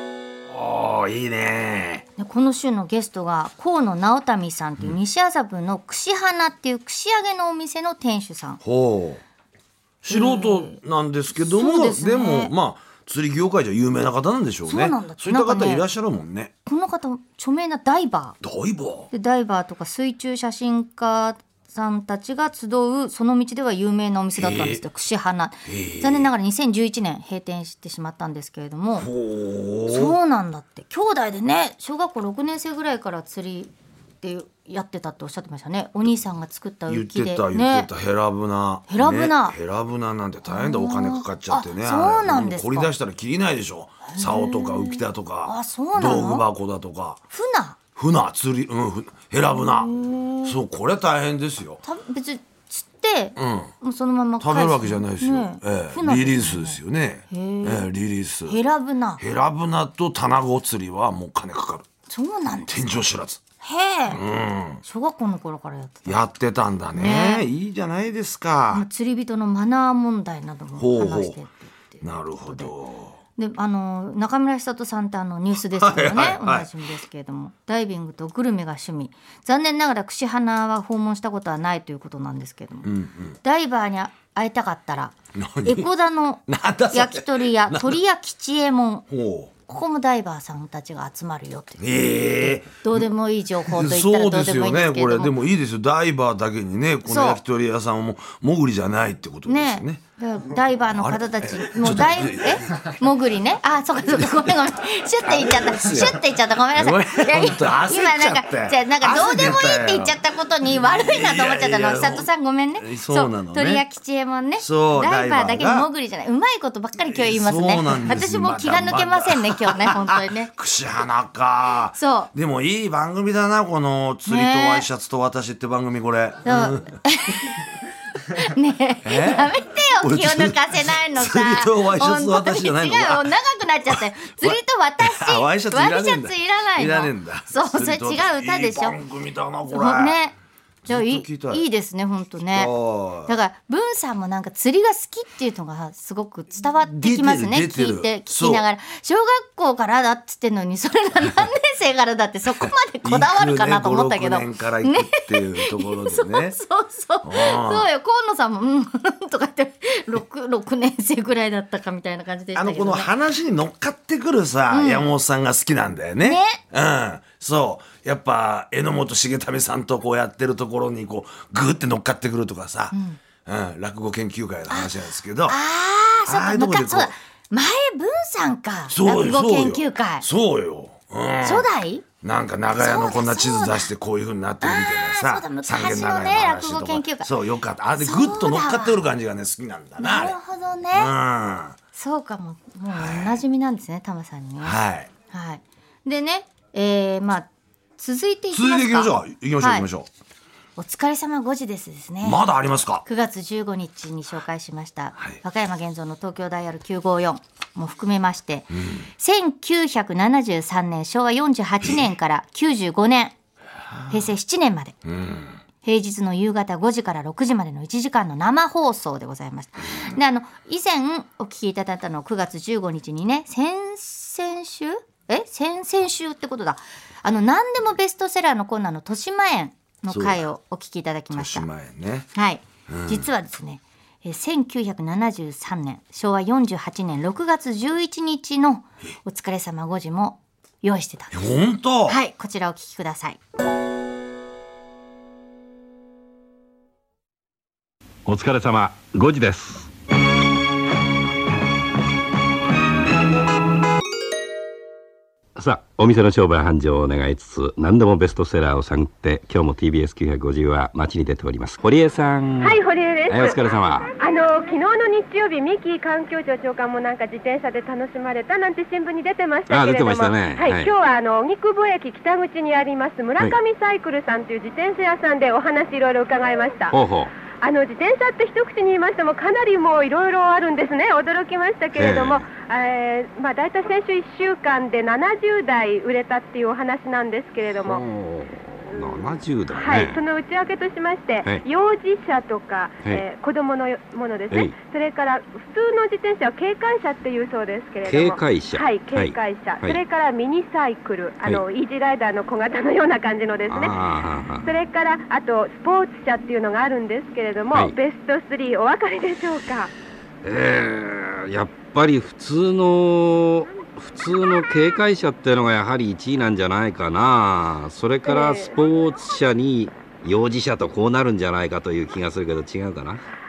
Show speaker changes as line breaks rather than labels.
おーいいね
でこの週のゲストが河野直民さんという西麻布の串花っていう串揚げのお店の店主さん
ほう素人なんですけど
うんそう
も、
ですね
でもまあ釣り業界じゃ有名な方なんでしょうね
そうなんだ
いった
なんか
方
ね
いらっしゃるもんね
この方著名なダイバ
どういぼ
ーでダイバーとか水中写真家さんたちが集うその道では有名なお店だったんですって串花残念ながら2011年閉店してしまったんですけれどもそうなんだって兄弟でね小学校6年生ぐらいから釣りってやってたっておっしゃってましたねお兄さんが作った
言
浮
っ
きで
てた言
ね
ってた、ヘラブナ
ヘラブナ
ねヘラブナなんて大変だお金かかっちゃってね
あ
あれ
そうなんですか
掘り出したら切りないでしょ竿とか浮きだとか
あそうな
道
の
具箱だとか
船
船釣りうんふヘラブナそうこれ大変ですよ
た別に釣って、
うん
もうそのまま
食べるわけじゃないですよ、
ね
ええ
船
リリースですよね、ええリリース
ヘラブナ
ヘラブナとタナゴ釣りはもう金かかる
そうなんだ
天井知らず
へえ、小学校の頃からやってた
やってたんだね
ね
いいじゃないです
もう
か
釣り人のマナー問題なども
ほうほう
話してって言って
なるほど
であの中村久人さんってあのニュースですけど
はい
ね、
はいはい
おなじみですけれどもダイビングとグルメが趣味残念ながら串花は訪問したことはないということなんですけれども、ダイバーに会いたかったら
何
エコダの
なんだそれ
焼き鳥屋鳥屋吉右衛門
ほう
ここもダイバーさんたちが集まるよっていう
ええ
どうでもいい情報と言った
そ
ら
う
ど
で
うですもい
よ
いんです
ね
けれ
こ
ど
れ
も
でもいいですよダイバーだけにねこの
そう
焼き鳥屋さんも潜りじゃないってことですよね
ねだからダイバーの方たち、もうダイ、え、潜りね、あ、そうか、そうか、ごめん、ごめん、シュッて言っちゃった、シュッて言っちゃった、ごめんな
ごめん
さい。いやいや
本当焦っちゃ
今
って
なんか、じゃあ、なんか、どうでもいいって言っちゃったことに、悪いなと思っちゃった
いやいやい
の、
や
佐藤さん、ごめんね。
そうなのね
鳥屋吉右衛門ね。
そう
ダイバーだけ
ダイバーが
潜りじゃない、うまいことばっかり今日言いますね
そうなん。です
私もう気が抜けませんね、今日ね、本当にね。
串花か
そう
でもいい番組だなこの「釣りとワイシャツと私」って番組これ、
そう。ねえ、
え
やめてよ、
俺
気を抜かせないのさ。
釣りとワイシャツと私じゃないの
本当に違うよ、長くなっちゃったよ。釣りと私。
あ ワイシャツいらねえんだ
ワイシャツいらないの。
いらねえんだ
そう、それ違う歌でし
いい
ょ。
番組だなこ
ほ
れ
ね。じゃあいい
ずっと聞いたい
いいですね本当ね
はい
だから文さんもなんか釣りが好きっていうのがすごく伝わってきますね
出てる
聞
出
い
てる
て聞きながら小学校からだっつってんのにそれが何年生からだってそこまでこだわるかなと思ったけど。
行くね5 6年から行くっていうところでね
そうそうそう
ああ
よ河野さんも「うん」 とかって六六年生ぐらいだったかみたいな感じでした
あ
けど、
のこ
ね、
の話に乗っかってくるさ、山本さんが好きなんだよね。
ね
うん、そうやっぱ榎本重民さんとこうやってるところにこうグーって乗っかってくるとかさ、うん落語研究会の話なんですけど
ああそう
ああい
か
うとこでこう
昔そうだ前文さんか
そう
落
よ
語
そう
研
よ
究会
そうよ、うん、
初代
なんか長屋のこんな地図出してこういうふうになってるみた
あーそうだ
いなさ
昔の
三軒長
ね
屋の話とか
落語研究会
そうよかったあでグ
そうだ
ッと乗っかってくる感じがね好きなんだな
な
あれ
るほどね、
うん
そうかももうおなじみなんですねタマさんにねは
はい
い、でねえー、まあ続いていきます
続
か
いていきましょう行きましょう行きまし
ょ
ょ
う、お疲れ様5時ですですね
うまだありますか
9月15日に紹介しました、
はい
和歌山現存の東京ダイヤル954も含めまして、1973年昭和48年から95年平成7年まで、平日の夕方5時から6時までの1時間の生放送でございました。であの以前お聞きいただいたの9月15日にね先々週え先々週ってことだあの何でもベストセラーのコーナーの「豊島園」の回をお聞きいただきま
お
し。
したまいね
はい、実はですね、えー1973年昭和48年6月11日の「お疲れ様5時」も用意してたんです
本当、
はいこちらお聞きください
お疲れ様5時ですさあお店の商売繁盛を願いつつ何でもベストセラーを探って今日も TBS950 は街に出ております堀江さん
はい、堀江です。
はいお疲れ様
あの昨日の日曜日、三木環境庁長官もなんか自転車で楽しまれたなんて新聞に出てました
あ
け
出て
れども、
ましたね
はい、
はい
今日はあの荻窪駅北口にあります村上
はい
サイクルさんという自転車屋さんでお話いろいろ伺いました。
ほうほう
あの自転車って一口に言いましてもかなりもういろいろあるんですね。驚きましたけれども、えーまあだいたい先週一週間で70台売れたっていうお話なんですけれども。
そう70だね、
はい、その内訳としまして、
はい
幼児車とか、
はい
えー子供のよものです
は
ね
い、
それから普通の自転車は警戒車っていうそうですけれど
警
も、
戒車
はい、警戒車、
はい
それからミニサイクル、あの、イージーライダーの小型のような感じのですね。
あ
それからあとスポーツ車っていうのがあるんですけれども、
はい
ベスト3お分かりでしょうか
ーえー、やっぱり普通の普通の警戒車っていうのがやはり1位なんじゃないかなそれからスポーツ車に幼児車とこうなるんじゃないかという気がするけど違うかな